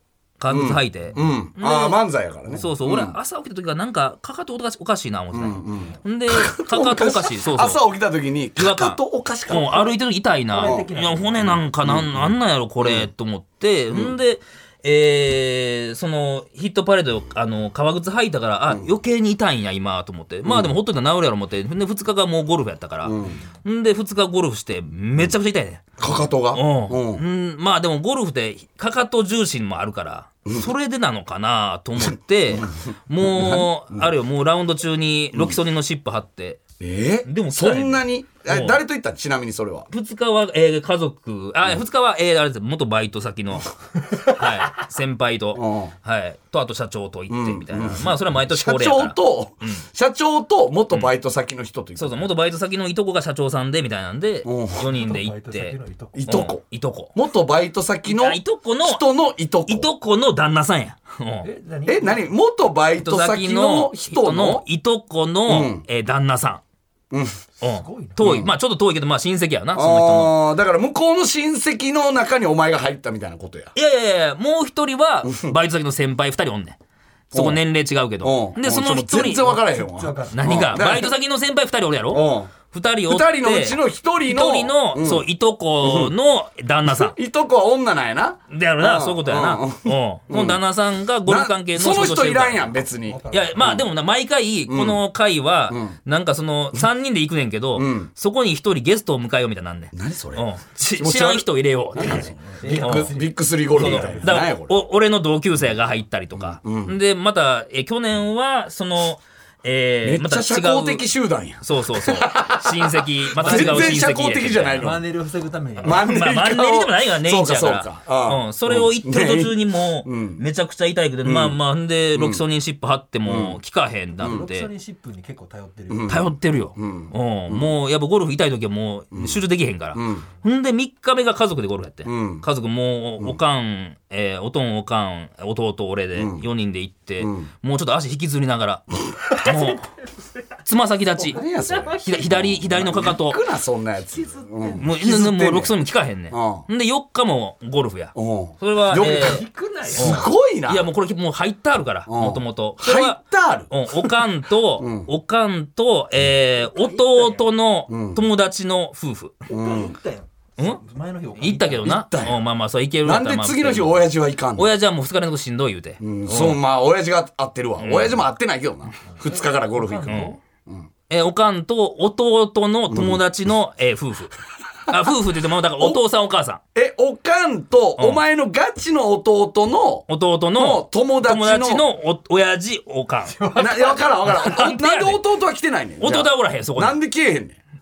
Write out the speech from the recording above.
革靴履いて、うん。ああ、漫才やからね。そうそう、俺朝起きた時はなんかかかとおかしおかしいな思ってたんよ、んでかかとおかしいそうそう朝起きた時に、違か和感かとおかしかもっう歩いてる時痛いな。骨的ないや、骨なんかなん、なんなんやろ、これ、と思って。んで、えーその、ヒットパレード、あの、革靴履いたから、あ、余計に痛いんや、今、と思って。まあでも、ほっといたら治るやろ、思って。んで、2日がもうゴルフやったから。んで、2日ゴルフして、めちゃくちゃ痛いね。た。かかとが。うん。うん。うんまあでも、ゴルフで、かかと重心もあるから、それでなのかなと思って、もう、あるよ、もうラウンド中にロキソニンのシップ貼って、えでもそんなにんえ誰と言ったんちなみにそれは。二日は、えー家族、あ、二日は、えーあれです、元バイト先 の、はい、先輩と、はい、と、あと社長と行って、みたいな。まあ、それは毎年社恒例やか長ら。と、社長と元バイト先の人と行そうく。そう、元バイト先のいとこが社長さんで、みたいなんで、おう4人で行っバイト先ての、いとこいとこ。うんいとこ。元バイト先のあいとこの人のいとこ。いとこの旦那さんや。うんえ、何え、何元バイト先の人のいとこの、うんえー旦那さん。うんうんごいな遠い。まあ、ちょっと遠いけど、まあ、親戚やな、その人の。ああー、だから向こうの親戚の中にお前が入ったみたいなことや。いやいやいや、もう一人は、バイト先の先輩二人おんねん。そこ年齢違うけどう。ん。で、うんそのちょ一っと全然人分、からへんわ。わかんない何が、うんバイト先の先輩二人おるやろうん。二人おって。二人のうちの一人の。一人の、うんそう、いとこの旦那さいとこは女なんやな。ん。だような、んそういうことやな。ううんん。この旦那さんがゴルフ関係の仕なそ事のして人るいからんやん、別に。いや、まあでもな、毎回、この回は、なんかその、三人で行くねんけど、んそこに一人ゲストを迎えようみたいになんねん。何それうん。し気持ち悪い知らん人を入れようって感じ。ビッグ、ビッグスリーゴルフみたいな。だ何かやらこれ。お俺の同級生が入ったりとか、でまたえ去年はその、めえーっまちたゃ社違交う的集団やん。そうそうそう親 戚また違う全親戚然社交的じゃないのマンネリを防ぐために。マンネリまあ、マンネリでもないからね、そう一か、やそうかか。ら。うん、それを言ってる途中にもう、んめちゃくちゃ痛いくて、まあまあ、んで、ロキソニンシップ貼っても、効かへんなロんクソてニ、ンシップに結構頼ってるよ。頼ってるよ。うん、もう、やっぱゴルフ痛い時はもう、集中できへんから。ほんで、3日目が家族でゴルフやって。ん家族もう、おかん、えーおとん、おかん、弟、俺で、4人で行って、もうちょっと足引きずり ながら、もう、つま先立ち、何やそれ。ひだ左、左のかかと行、くな、そんなやつ。うんもう、引きずってんねもんう、ロキソニン効かへんねん。ほうんで、4日もゴルフや。うんそれは、よくえ行くなよ。すごいな。ーいや、もうこれ、もう入ってあるから、んもともと。そ入れはったある。うん、おかんと、おかんと、えー、弟の友達の夫婦。行ったよ。うん前の日お金行ったけどな。たようんまあまあ、そう、行けるんだなっんたらでまあ次の日、親父はいかんの親父はもう二日連続しんどい言うて。うんそう、まあ、親父が合ってるわ。親父も合ってないけどな。二日からゴルフ行くの。えー、おかんと弟の友達の、えー夫婦。あ、夫婦って言っても、だからお父さんお母さん。え、おかんと、お前のガチの弟の、弟のの友達の友達のお親父、おかん。な、いやわからんわから ん。おなんで弟は来てないねん。弟はおらへん、そこになんで来えへんねん。